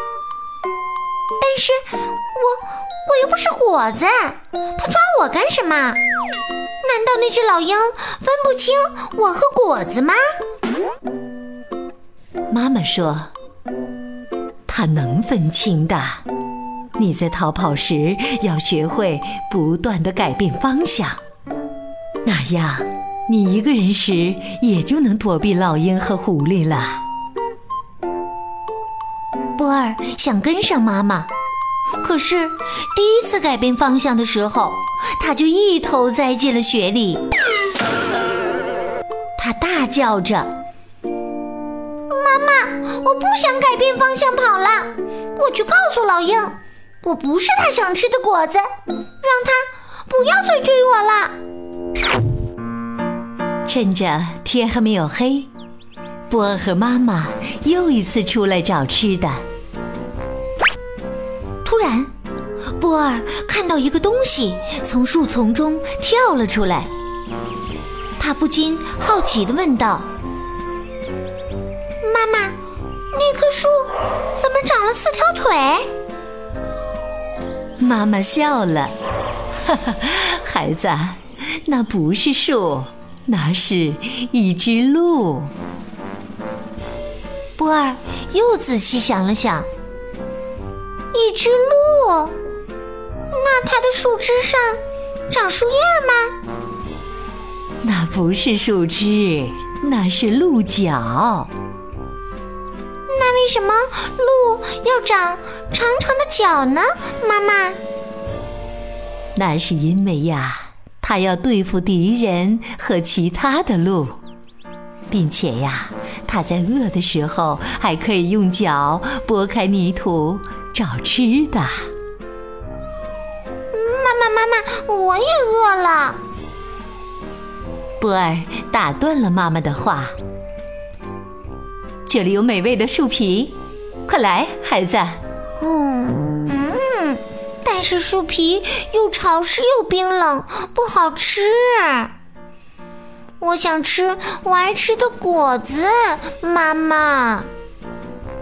但是我，我又不是果子，它抓我干什么？难道那只老鹰分不清我和果子吗？妈妈说，他能分清的。你在逃跑时要学会不断的改变方向，那样你一个人时也就能躲避老鹰和狐狸了。波儿想跟上妈妈。可是，第一次改变方向的时候，他就一头栽进了雪里。他大叫着：“，我不想改变方向跑了！我去告诉老鹰，我不是他想吃的果子，让他不要再追我了。”趁着天还没有黑，波儿和妈妈又一次出来找吃的。突然，波尔看到一个东西从树丛中跳了出来，他不禁好奇地问道：“妈妈，那棵树怎么长了四条腿？”妈妈笑了：“哈哈，孩子，那不是树，那是一只鹿。”波儿又仔细想了想。一只鹿，那它的树枝上长树叶吗？那不是树枝，那是鹿角。那为什么鹿要长长长的脚呢？妈妈，那是因为呀，它要对付敌人和其他的鹿，并且呀，它在饿的时候还可以用脚拨开泥土。找吃的，妈妈，妈妈，我也饿了。波尔打断了妈妈的话：“这里有美味的树皮，快来，孩子。”嗯嗯，但是树皮又潮湿又冰冷，不好吃。我想吃我爱吃的果子，妈妈。